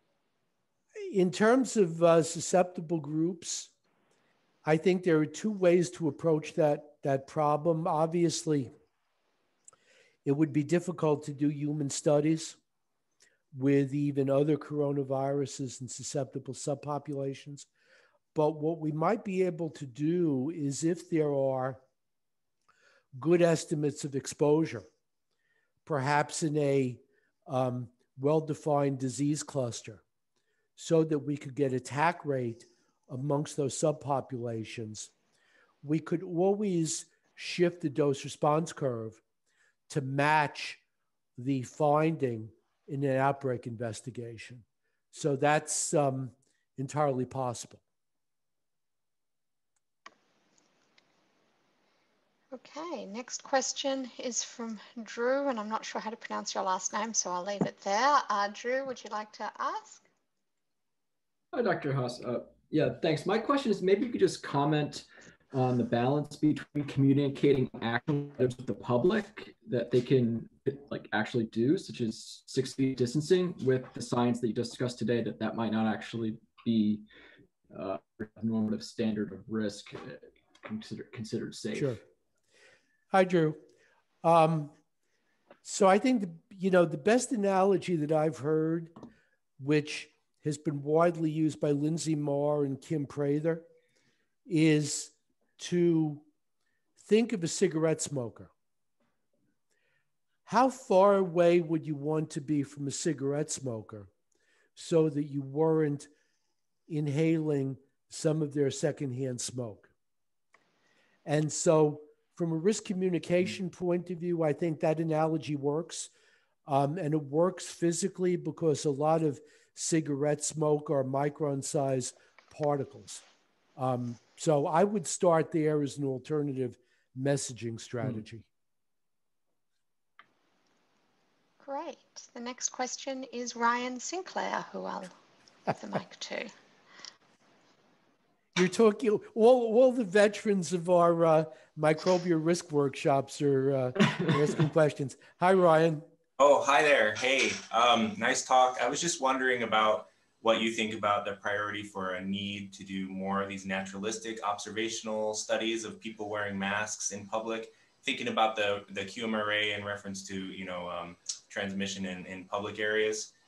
in terms of uh, susceptible groups, I think there are two ways to approach that, that problem. Obviously, it would be difficult to do human studies with even other coronaviruses and susceptible subpopulations. But what we might be able to do is if there are good estimates of exposure, perhaps in a um, well defined disease cluster, so that we could get attack rate amongst those subpopulations, we could always shift the dose response curve to match the finding in an outbreak investigation. So that's um, entirely possible. Okay, next question is from Drew, and I'm not sure how to pronounce your last name, so I'll leave it there. Uh, Drew, would you like to ask? Hi, Dr. Haas. Uh, yeah, thanks. My question is maybe you could just comment on the balance between communicating action items with the public that they can like actually do, such as six feet distancing, with the science that you discussed today that that might not actually be uh, a normative standard of risk uh, considered considered safe. Sure. Hi, Drew. Um, so I think the, you know the best analogy that I've heard, which has been widely used by Lindsay Marr and Kim Prather, is to think of a cigarette smoker. How far away would you want to be from a cigarette smoker so that you weren't inhaling some of their secondhand smoke? And so, from a risk communication point of view, I think that analogy works. Um, and it works physically because a lot of cigarette smoke are micron size particles. Um, so I would start there as an alternative messaging strategy. Great. The next question is Ryan Sinclair, who I'll give the mic to. You're talking all, all the veterans of our uh, microbial risk workshops are uh, asking questions. Hi, Ryan. Oh, hi there. Hey, um, nice talk. I was just wondering about what you think about the priority for a need to do more of these naturalistic observational studies of people wearing masks in public, thinking about the, the QMRA in reference to, you know, um, transmission in, in public areas.